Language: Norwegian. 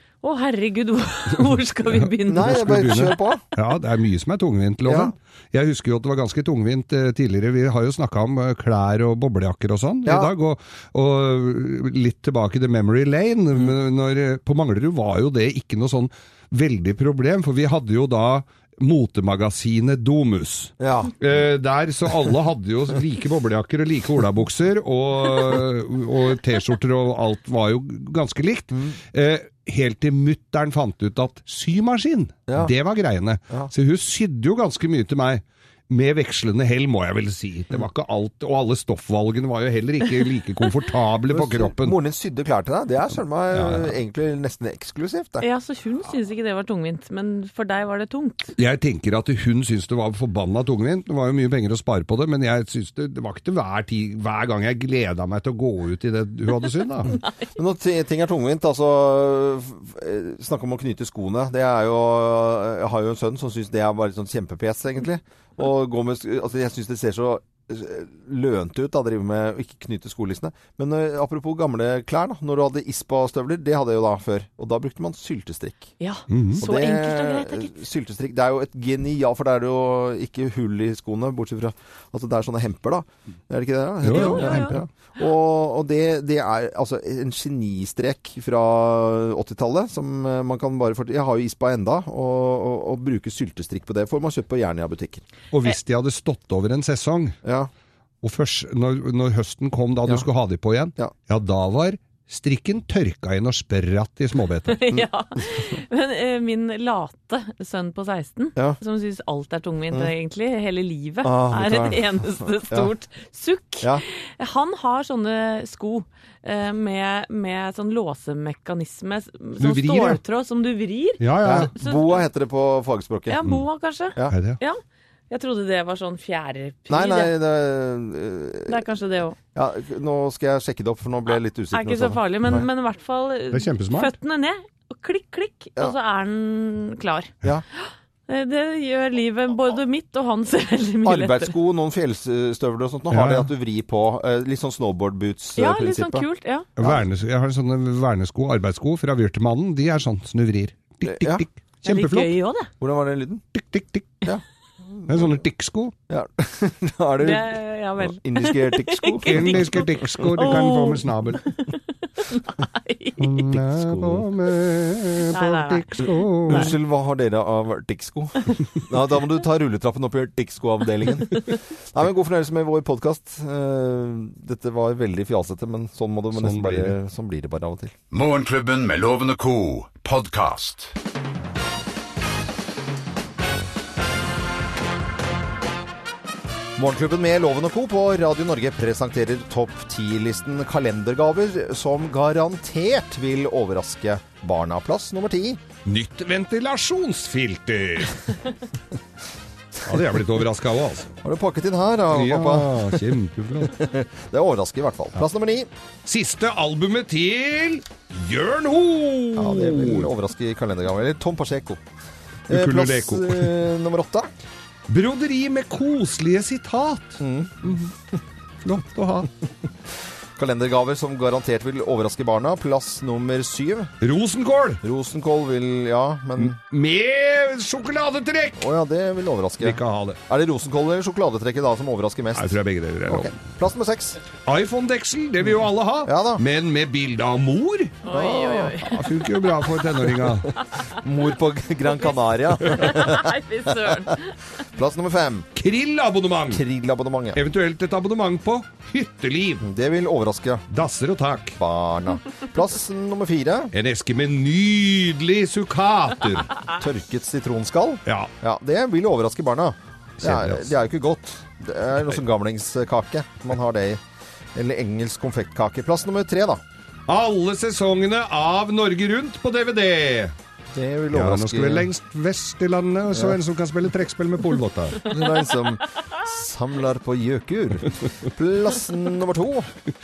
Å herregud, hvor, hvor skal vi begynne? Nei, jeg vi bare begynne? kjør på. Ja, det er mye som er tungvint, Loven. Jeg husker jo at det var ganske tungvint eh, tidligere. Vi har jo snakka om eh, klær og boblejakker og sånn Ja. i dag. Og, og litt tilbake til memory lane. Mm. men Når, eh, på Manglerud var jo det ikke noe sånn veldig problem, for vi hadde jo da motemagasinet Domus. Ja. Eh, der, så alle hadde jo like boblejakker og like olabukser, og, og T-skjorter og alt var jo ganske likt. Mm. Eh, helt til mutter'n fant ut at symaskin, Ja. det var greiene. Så hun sydde jo ganske mye til meg. Med vekslende hell, må jeg vel si. Det var ikke alt, Og alle stoffvalgene var jo heller ikke like komfortable på kroppen. Moren din sydde klær til deg. Det er søren meg Ja, ja. egentlig nesten eksklusivt. Det. Ja, så hun synes ikke det var tungvint, men for deg var det tungt. Jeg tenker at hun syntes det var forbanna tungvint. Det var jo mye penger å spare på det, men jeg synes det, det var ikke til hver, tid, hver gang jeg gleda meg til å gå ut i det hun hadde sydd, da. Men når ti- ting er tungvint, altså f- eh, Snakk om å knyte skoene. Det er jo eh, Jeg har jo en sønn som syns det er bare sånn kjempepes, egentlig. Og gå med, sk- altså jeg syns det ser så eh, lønt ut da, å drive med å ikke knyte skolissene. Men eh, apropos gamle klær, da. Når du hadde ispa-støvler, det hadde jeg jo da før. Og da brukte man syltestrikk. Ja, Mhm. så enkelt og greit, da, gitt. Syltestrikk, det er jo et genial For det er det jo ikke hull i skoene, bortsett fra Altså, det er sånne hemper, da. Er det ikke det? da? Heter det? Jo, jo, Ja, jo, hemper, ja. Og, og det, det er altså en genistrek fra 80-tallet som eh, man kan bare fort- Jeg har jo ispa enda, og, og, og bruker syltestrikk på det. Får man kjøpt på Jernia-butikken. Og hvis de hadde stått over en sesong, Ja. og først når, når høsten kom da Ja. du skulle ha de på igjen, Ja. ja, da var strikken tørka inn og spratt i småbeter. Mm. ja. Men eh, min late sønn på 16, Ja. Mm. som synes alt er tungvint egentlig, hele livet, Ah, er et vet du hva. eneste stort sukk. Ja. Han har sånne sko eh, med, med sånn låsemekanisme, s- sånn vrir, ja. ståltråd som du vrir. Ja, ja. Ja. Så- Boa heter det på fagspråket. Ja, boa kanskje? Ja. Er det? Ja. Jeg trodde det var sånn fjærepri. Nei, nei, det. det, eh, det er kanskje det òg. ja, nå skal jeg sjekke det opp, for nå ble jeg litt usikker. Er ikke nå, så Sanne. farlig, men, sånn. Nei. men i hvert fall eh, Det er kjempesmart. føttene ned, og klikk, klikk, Ja. og så er den klar. Ja. Eh, Det gjør livet både mitt og hans veldig mye lettere. Arbeidssko, noen fjellstøvler og sånt. Nå Ja, har det ja. at du vrir på. eh, Litt sånn snowboard Ja, litt sånn boots-prinsippet. kult. Ja. Vernes, jeg har sånne vernesko, arbeidssko fra Wirtmannen. De er sånn som du vrir. Tikk, Ja. tikk, tikk. Det er litt Kjempeflott. gøy òg, det. Hvordan var den lyden? Tikk, tikk, tikk. Ja. Det er sånne tikksko. Ja. da er det, det. Ja vel. indiske tikksko. Indiske tikksko du kan få med snabel. På Nei, med nei, på nei. tikksko. Unnskyld, hva har dere av tikksko? Ja, da må du ta rulletrappen opp i tikkskoavdelingen. Nei, men God fornøyelse med vår podkast. Dette var veldig fjasete, men sånn, må det, men Sånn nesten blir bare, sånn blir det bare av og til. Morgenklubben med Loven og co. podkast. Morgenklubben med Loven og Co. på Radio Norge presenterer topp 10-listen kalendergaver som garantert vil overraske barna. Plass nummer ti. Nytt ventilasjonsfilter. Ja, det er jeg blitt overraska av, altså. Har du pakket inn her, da, Ja, pappa? kjempeflott. Det overrasker i hvert fall. Plass nummer ni. Siste albumet til Jørn Ja, det vil Hoel. overraske Oh. i kalendergaven. Eller Tom Pacheco. Eh, Plass Ukuleleko. eh, nummer åtte. Mm. Broderi med koselige sitat. Mhm. Flott å ha. Kalendergaver som garantert vil overraske barna. Plass nummer syv. Rosenkål Rosenkål vil Ja, men Mm. med sjokoladetrekk! Å ja, det vil overraske. Vil ikke ha det. Er det rosenkål eller sjokoladetrekket da som overrasker mest? Nei, Jeg tror jeg begge deler er lov. Ok. Plass nummer seks. iPhone-deksel, det vil jo alle ha. Ja da. Men med bilde av mor? Oi, oi, oi. Det funker jo bra for tenåringa. Mor på Gran Canaria. Nei, fy søren. Plass nummer fem. Krill-abonnement. Krillabonnementet. Eventuelt et abonnement på hytteliv. Det vil overraske Dasser og tak. barna. Plass nummer fire. En eske med nydelig sukkater. Tørket sitronskall. Ja. Ja, det vil overraske barna. Det er, Kjedelig, altså. det er jo ikke godt. Det er noe som gamlingskake. Man har det i. Eller engelsk konfektkake. Plass nummer tre, da. Alle sesongene av Norge Rundt på DVD. Det vil Ja, nå overraske skal vi lengst vest i landet, og så en som kan spille trekkspill med polvotter. Det er en som samler på gjøkur. Plass nummer to.